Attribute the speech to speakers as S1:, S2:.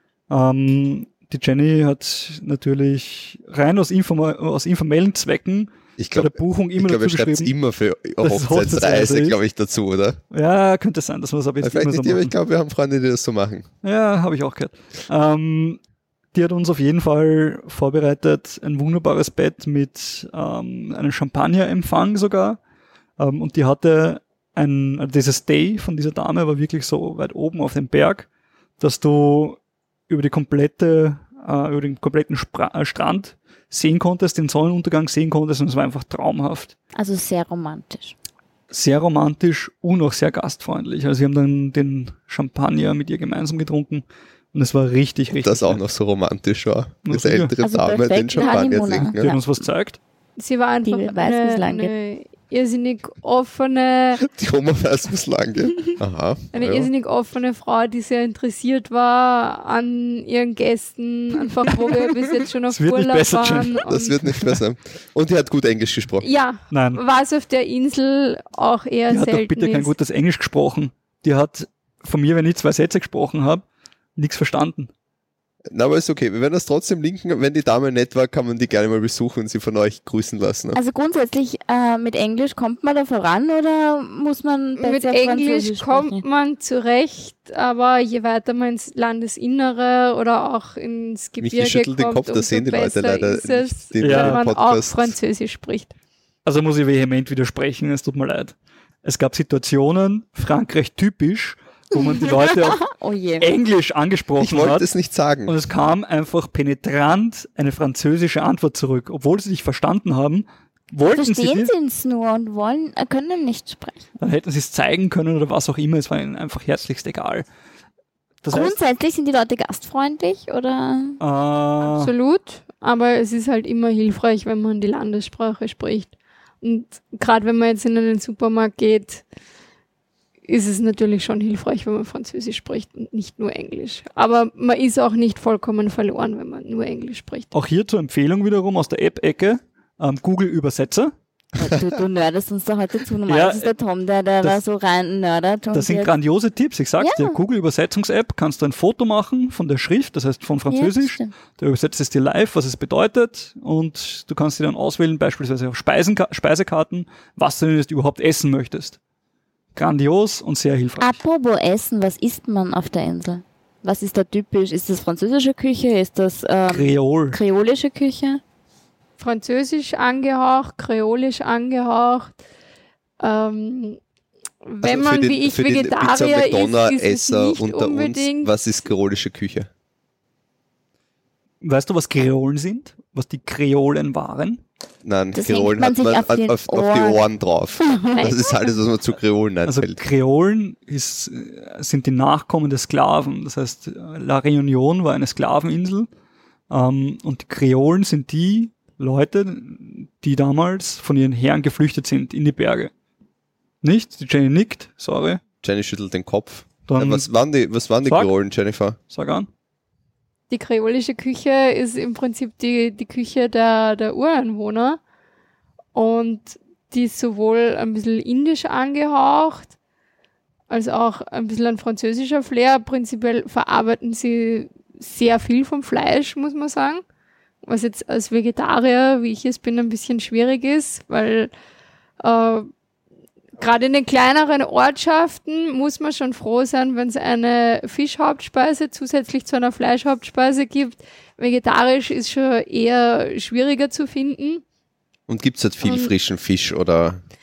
S1: Ähm, die Jenny hat natürlich rein aus, informa aus informellen Zwecken
S2: ich
S1: bei der
S2: glaube,
S1: Buchung
S2: ich
S1: immer
S2: glaube, ihr
S1: dazu
S2: schreibt es
S1: geschrieben.
S2: immer für eure
S1: dass es Hochzeitsreise
S2: Hochzeitsreise,
S1: ist.
S2: glaube ich, dazu, oder?
S1: Ja, könnte sein, dass wir es ab jetzt
S2: Vielleicht
S1: immer so
S2: Also, nicht, ihr, aber
S1: machen.
S2: ich glaube, wir haben Freunde, die das so machen.
S1: Ja, habe ich auch gehört. Ähm, die hat uns auf jeden Fall vorbereitet, ein wunderbares Bett mit ähm, einem Champagnerempfang sogar. Ähm, und die hatte ein, also dieser Stay von dieser Dame war wirklich so weit oben auf dem Berg, dass du über die komplette, äh, über den kompletten Spra äh, Strand sehen konntest, den Sonnenuntergang sehen konntest und es war einfach traumhaft
S3: Also sehr romantisch.
S1: sehr romantisch und auch sehr gastfreundlich. Also wir haben dann den Champagner mit ihr gemeinsam getrunken und es war richtig, richtig.
S2: das auch
S1: nett.
S2: noch so romantisch war.
S1: Na
S2: Diese
S1: sicher.
S2: ältere
S3: Also
S2: Dame den
S3: perfekt,
S2: Champagner
S3: Honeymoon.
S2: trinken.
S1: Die hat uns was gezeigt.
S4: Sie war
S3: Die
S4: einfach
S3: weiß, wo's
S4: eine,
S3: lang geht.
S4: eine irrsinnig offene,
S2: Die Oma weiß, wo es lang geht. Aha.
S4: Eine
S2: ja.
S4: irrsinnig offene Frau, die sehr interessiert war an ihren Gästen, einfach wo wir bis jetzt schon auf
S1: Das wird nicht
S4: Urlaub
S1: besser,
S4: waren.
S2: Das
S4: und-
S2: wird nicht besser. Und die hat gut Englisch gesprochen.
S4: ja,
S1: Nein,
S4: was auf der Insel auch eher
S1: die hat doch
S4: selten
S1: bitte
S4: ist.
S1: kein gutes Englisch gesprochen. Die hat von mir, wenn ich zwei Sätze gesprochen habe, nichts verstanden.
S2: Na, aber ist okay. Wir werden das trotzdem linken. Wenn die Dame nett war, kann man die gerne mal besuchen und sie von euch grüßen lassen.
S3: Also grundsätzlich äh, mit Englisch kommt man da voran oder muss man besser
S4: Mit Englisch
S3: Französisch
S4: kommt
S3: sprechen?
S4: man zurecht, aber je weiter man ins Landesinnere oder auch ins Gebirge
S2: Michi schüttelt
S4: kommt,
S2: den Kopf, das
S4: umso
S2: sehen die Leute
S4: besser
S2: leider
S4: ist es,
S2: nicht, die
S1: Ja.
S4: wenn man auch
S2: Podcast-
S4: Französisch spricht.
S1: Also muss ich vehement widersprechen, es tut mir leid. Es gab Situationen, Frankreich typisch, wo man die Leute auf
S3: Oh je.
S1: Äh, Englisch angesprochen
S2: Ich wollte
S1: hat.
S2: es nicht sagen.
S1: Und es kam einfach penetrant eine französische Antwort zurück. Obwohl sie dich verstanden haben, wollten sie
S3: Verstehen
S1: dir,
S3: sie es nur und wollen, äh, können nicht sprechen.
S1: dann hätten sie es zeigen können oder was auch immer. Es war ihnen einfach herzlichst egal. Das heißt,
S3: Grundsätzlich sind die Leute gastfreundlich oder
S1: äh,
S4: Absolut, aber es ist halt immer hilfreich, wenn man die Landessprache spricht. Und gerade wenn man jetzt in einen Supermarkt geht, ist es natürlich schon hilfreich, wenn man Französisch spricht und nicht nur Englisch. Aber man ist auch nicht vollkommen verloren, wenn man nur Englisch spricht.
S1: Auch hier zur Empfehlung wiederum aus der App-Ecke, ähm, Google Übersetzer.
S3: Du, du nerdest uns da heute zu. Normal ist der Tom, der, der
S1: das-
S3: da so rein nerdert. und
S1: Das sind
S3: jetzt-
S1: grandiose Tipps. Ich sag's
S3: Oh, Ja.
S1: dir, Google Übersetzungs-App kannst du ein Foto machen von der Schrift, das heißt von Französisch.
S3: Ja, das stimmt.
S1: Der übersetzt es dir live, was es bedeutet und du kannst dir dann auswählen, beispielsweise auf Speisenka Speisekarten, was du denn jetzt überhaupt essen möchtest. Grandios und sehr hilfreich.
S3: Apropos Essen, was isst man auf der Insel? Was ist da typisch? Ist das französische Küche? Ist das ähm,
S1: Kreol.
S3: kreolische Küche?
S4: Französisch angehaucht, kreolisch angehaucht. Ähm, wenn
S2: Also für
S4: man
S2: den,
S4: wie ich
S2: für den
S4: Vegetarier
S2: Pizza
S4: ist, ist es
S2: Esser
S4: nicht
S2: unter
S4: unbedingt.
S2: uns, was ist kreolische Küche?
S1: Weißt du, was Kreolen sind? Was die Kreolen waren?
S2: Nein,
S3: Das
S2: Kreolen
S3: hängt man
S2: hat man
S3: sich auf
S2: auf,
S3: den
S2: auf, auf die
S3: Ohren.
S2: Ohren drauf. Das ist alles, was man zu Kreolen
S1: Also
S2: einfällt.
S1: Kreolen ist, äh, sind die Nachkommen der Sklaven. Das heißt, äh, La Réunion war eine Sklaveninsel. Ähm, und die Kreolen sind die Leute, die damals von ihren Herren geflüchtet sind in die Berge. Nicht? Die Jenny nickt, sorry,
S2: Jenny schüttelt den Kopf.
S1: Dann-
S2: ja, was waren die, was waren die
S1: Sag.
S2: Kreolen, Jennifer?
S1: sag an.
S4: Die kreolische Küche ist im Prinzip die, die Küche der, der Ureinwohner. Und die ist sowohl ein bisschen indisch angehaucht, als auch ein bisschen ein französischer Flair. Prinzipiell verarbeiten sie sehr viel vom Fleisch, muss man sagen. Was jetzt als Vegetarier, wie ich es bin, ein bisschen schwierig ist, weil äh, gerade in den kleineren Ortschaften muss man schon froh sein, wenn es eine Fischhauptspeise zusätzlich zu einer Fleischhauptspeise gibt. Vegetarisch ist schon eher schwieriger zu finden.
S2: Und gibt's halt viel
S4: Ähm,
S2: frischen Fisch oder